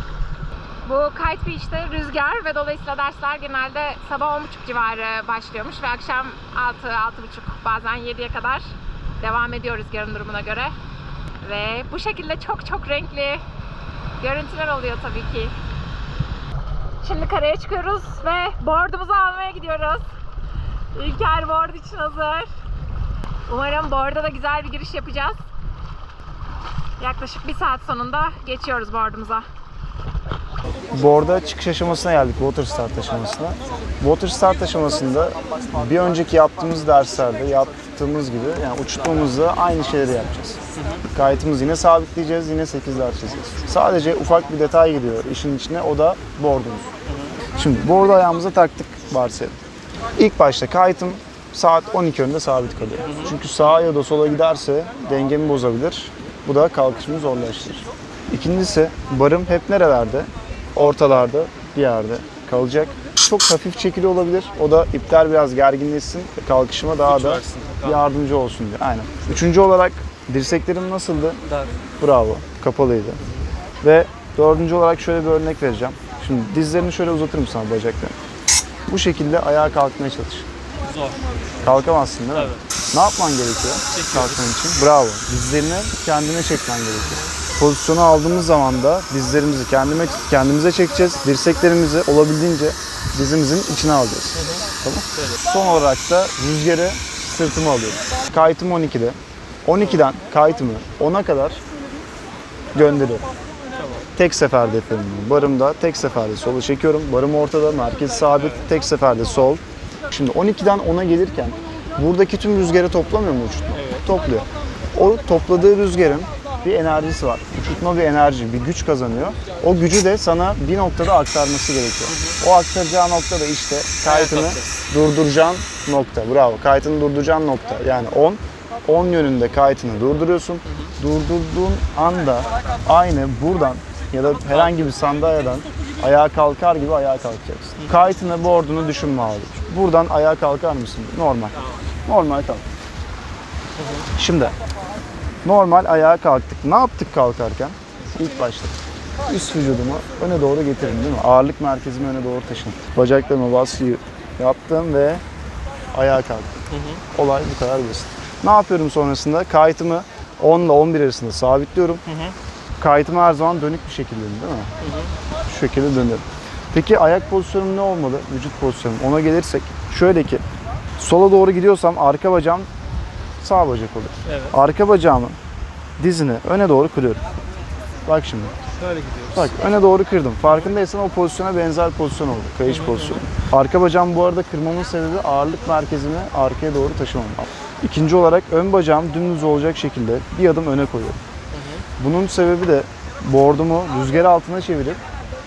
Bu Kite Beach'te rüzgar ve dolayısıyla dersler genelde sabah 10.30 civarı başlıyormuş ve akşam 6, 6.30 bazen 7'ye kadar devam ediyor rüzgarın durumuna göre. Ve bu şekilde çok çok renkli görüntüler oluyor tabii ki. Şimdi karaya çıkıyoruz ve board'umuzu almaya gidiyoruz. İlker board için hazır. Umarım board'a da güzel bir giriş yapacağız. Yaklaşık bir saat sonunda geçiyoruz board'umuza. Board'a çıkış aşamasına geldik, water start aşamasına. Water start aşamasında bir önceki yaptığımız derslerde yaptığımız gibi yani uçurtmamızda aynı şeyleri yapacağız. Kayıtımızı yine sabitleyeceğiz, yine 8'ler çizeceğiz. Sadece ufak bir detay gidiyor işin içine, o da board'umuz. Şimdi board'u ayağımıza taktık varsayalım. İlk başta kayıtım saat 12 önünde sabit kalıyor. Çünkü sağa ya da sola giderse dengemi bozabilir. Bu da kalkışımı zorlaştırır. İkincisi barım hep nerelerde? Ortalarda bir yerde kalacak. Çok hafif çekili olabilir. O da ipler biraz gerginleşsin kalkışıma daha da yardımcı olsun diye. Aynen. Üçüncü olarak dirseklerim nasıldı? Dar. Bravo. Kapalıydı. Ve dördüncü olarak şöyle bir örnek vereceğim. Şimdi dizlerini şöyle uzatır mısın abi bacaklarını? Bu şekilde ayağa kalkmaya çalış. Zor. Kalkamazsın değil mi? Evet. Ne yapman gerekiyor kalkman için? Bravo. Dizlerini kendine çekmen gerekiyor. Pozisyonu aldığımız zaman da dizlerimizi kendime, kendimize çekeceğiz. Dirseklerimizi olabildiğince dizimizin içine alacağız. Tamam. Son olarak da rüzgarı sırtıma alıyorum. Kayıtım 12'de. 12'den kayıtımı 10'a kadar gönderiyorum. Tek seferde yapıyorum. Barımda tek seferde sola çekiyorum. Barım ortada, merkez sabit, tek seferde sol. Şimdi 12'den 10'a gelirken buradaki tüm rüzgarı toplamıyor mu uçurtma? Topluyor. O topladığı rüzgarın bir enerjisi var. Uçurtma bir enerji, bir güç kazanıyor. O gücü de sana bir noktada aktarması gerekiyor. O aktaracağı nokta da işte kayıtını durduracağın nokta. Bravo. Kayıtını durduracağın nokta. Yani 10. 10 yönünde kayıtını durduruyorsun. Durdurduğun anda aynı buradan ya da herhangi bir sandalyeden ayağa kalkar gibi ayağa kalkacaksın. Kayıtını, board'unu düşünme abi. Buradan ayağa kalkar mısın? Normal. Normal kalk. Şimdi normal ayağa kalktık. Ne yaptık kalkarken? İlk başta üst vücudumu öne doğru getirdim değil mi? Ağırlık merkezimi öne doğru taşıdım. Bacaklarıma baskıyı yaptım ve ayağa kalktım. Olay bu kadar basit. Ne yapıyorum sonrasında? Kayıtımı 10 ile 11 arasında sabitliyorum. Kayıtımı her zaman dönük bir şekilde değil mi? Şu şekilde dönüyorum. Peki ayak pozisyonum ne olmalı? Vücut pozisyonum. Ona gelirsek şöyle ki sola doğru gidiyorsam arka bacağım sağ bacak olur. Evet. Arka bacağımın dizini öne doğru kırıyorum. Bak şimdi. Şöyle gidiyoruz. Bak öne doğru kırdım. Farkındaysan o pozisyona benzer pozisyon oldu. Kayış pozisyonu. Arka bacağım bu arada kırmamın sebebi ağırlık merkezimi arkaya doğru taşımam. İkinci olarak ön bacağım dümdüz olacak şekilde bir adım öne koyuyorum. Bunun sebebi de board'umu rüzgar altına çevirip